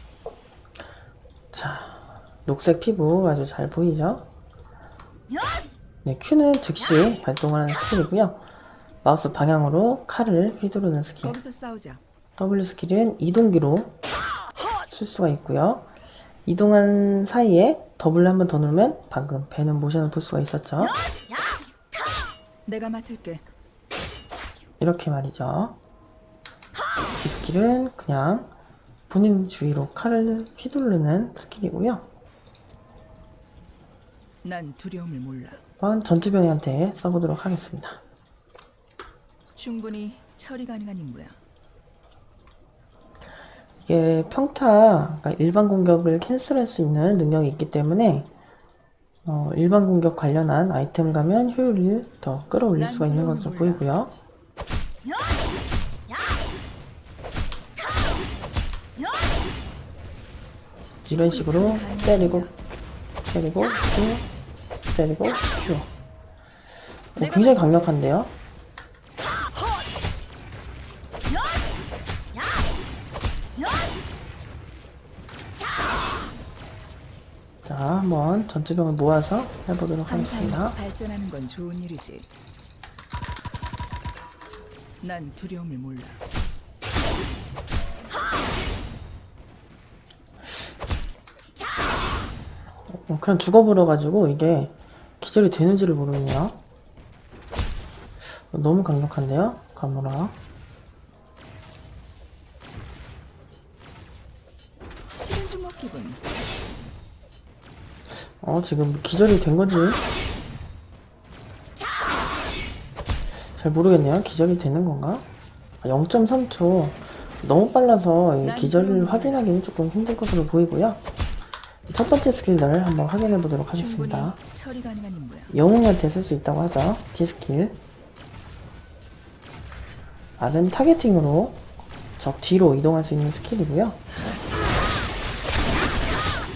자, 녹색 피부 아주 잘 보이죠? 네, Q는 즉시 발동하는 스킬이고요. 마우스 방향으로 칼을 휘두르는 스킬. 거기서 싸우자. W 스킬은 이동기로 쓸 수가 있고요. 이동한 사이에 더블 한번 더 누르면 방금 배는 모션을 볼 수가 있었죠. 내가 맡을게. 이렇게 말이죠. 이 스킬은 그냥 본인 주위로 칼을 휘두르는 스킬이고요. 난 두려움을 몰라. 한번 전투병이한테 써보도록 하겠습니다. 충분히 처리 가능한 임무야. 이게 평타, 그러니까 일반 공격을 캔슬할 수 있는 능력이 있기 때문에 어, 일반 공격 관련한 아이템을 가면 효율을 더 끌어올릴 수가 있는 것으로 보이고요. 이런 식으로 때리고 때리고 큐 때리고 큐 어, 굉장히 강력한데요. 한번 전투병을 모아서 해보도록 하겠습니다. 항상 발전하는 건 좋은 일이지. 난 두려움을 몰라. 어, 그냥 죽어버려가지고 이게 기절이 되는지를 모르겠네요. 어, 너무 강력한데요? 가무라. 어, 지금 기절이 된 건지. 잘 모르겠네요. 기절이 되는 건가? 아, 0.3초. 너무 빨라서 이 기절을 확인하기는 조금 힘들 것으로 보이고요. 첫 번째 스킬들을 한번 확인해 보도록 하겠습니다. 영웅한테 쓸 수 있다고 하죠. D스킬. R은 타겟팅으로 적 뒤로 이동할 수 있는 스킬이고요.